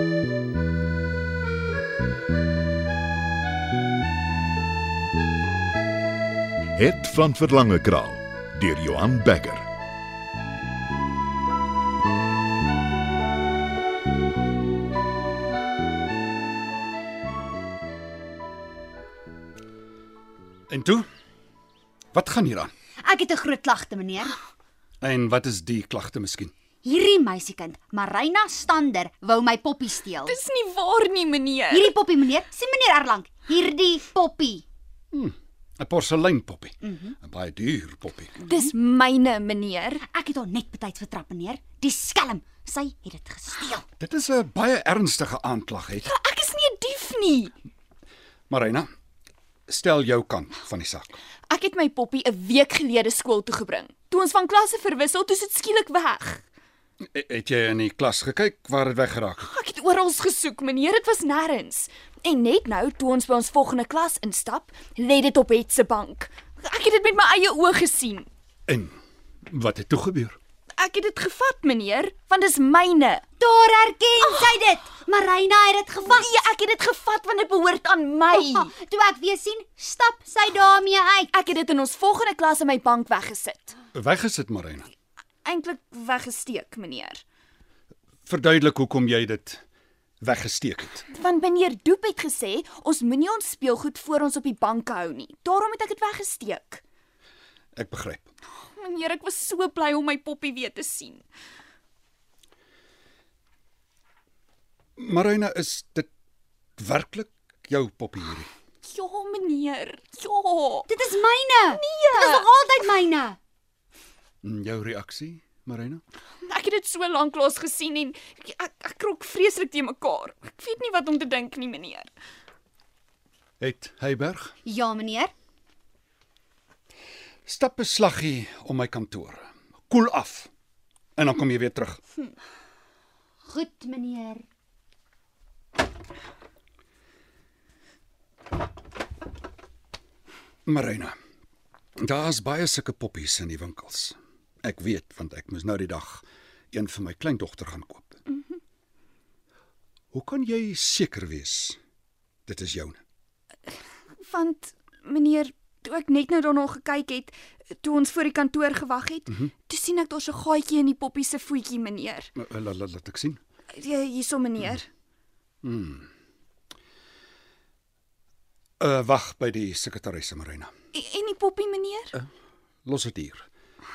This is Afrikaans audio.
Het van Verlange Kraal deur Johan Becker. En toe? Wat gaan hier aan? Ek het 'n groot klagte, meneer. En wat is die klagte miskien? Hierdie meisiekind, Marina Stander, wou my poppie steel. Dis nie waar nie, meneer. Hierdie poppie, meneer, sien meneer Erlang, hierdie poppie. 'n Porseleinpoppie. 'n Baie duur poppie. Dis myne, meneer. Ek het haar net betyds vertrap, meneer. Die skelm, sy het dit gesteel. Dit is 'n baie ernstige aanklag, het. Ek is nie 'n dief nie. Marina, stel jou kant van die saak. Ek het my poppie 'n week gelede skool toe gebring. Toe ons van klasse verwissel, toe is dit skielik weg. E- Het jy in die klas gekyk waar dit weggeraak het? Ek het oral gesoek, meneer, dit was nêrens. En net nou, toe ons by ons volgende klas instap, lê dit op het se bank. Ek het dit met my eie oë gesien. En wat het toe gebeur? Ek het dit gevat, meneer, want dis myne. Daar herken sy dit. Marina het dit gevat. Nee, ek het dit gevat want dit behoort aan my. Ah, Toe ek weer sien, stap sy daarmee uit. Ek het dit in ons volgende klas in my bank weggesit. Weggesit, Marina. Eintlik weggesteek, meneer. Verduidelik hoekom jy dit weggesteek het. Want meneer Doep het gesê ons moenie ons speelgoed voor ons op die banke hou nie. Daarom het ek dit weggesteek. Ek begryp. Meneer, ek was so bly om my poppie weer te sien. Marina, is dit werklik jou poppie hierdie? Ja, meneer. Ja. Dit is myne. Nee. Dit is nog altyd myne. En Hm, jou reaksie, Marina? Ek het dit so lank lank gesien en ek ek krok vreeslik te mekaar. Ek weet nie wat om te dink nie, meneer. Het Heyberg Ja, meneer. Stap 'n slaggie om my kantoor. Koel af. En dan kom jy weer terug. Goed, meneer. Marina. Daar's baie sulke poppies in die winkels. Ek weet want ek moes nou die dag een vir my kleindogter gaan koop. Mm -hmm. Hoe kan jy seker wees dit is joune? Want meneer, toe ek net nou daarna gekyk het, toe ons voor die kantoor gewag het, mm -hmm. toe sien ek daar's 'n gaatjie in die poppie se voetjie, meneer. La- la- la- Eh, Laat ek sien. Hierso, meneer. Uh wag by die sekretaresse Marina. En en die poppie, meneer? Los dit hier.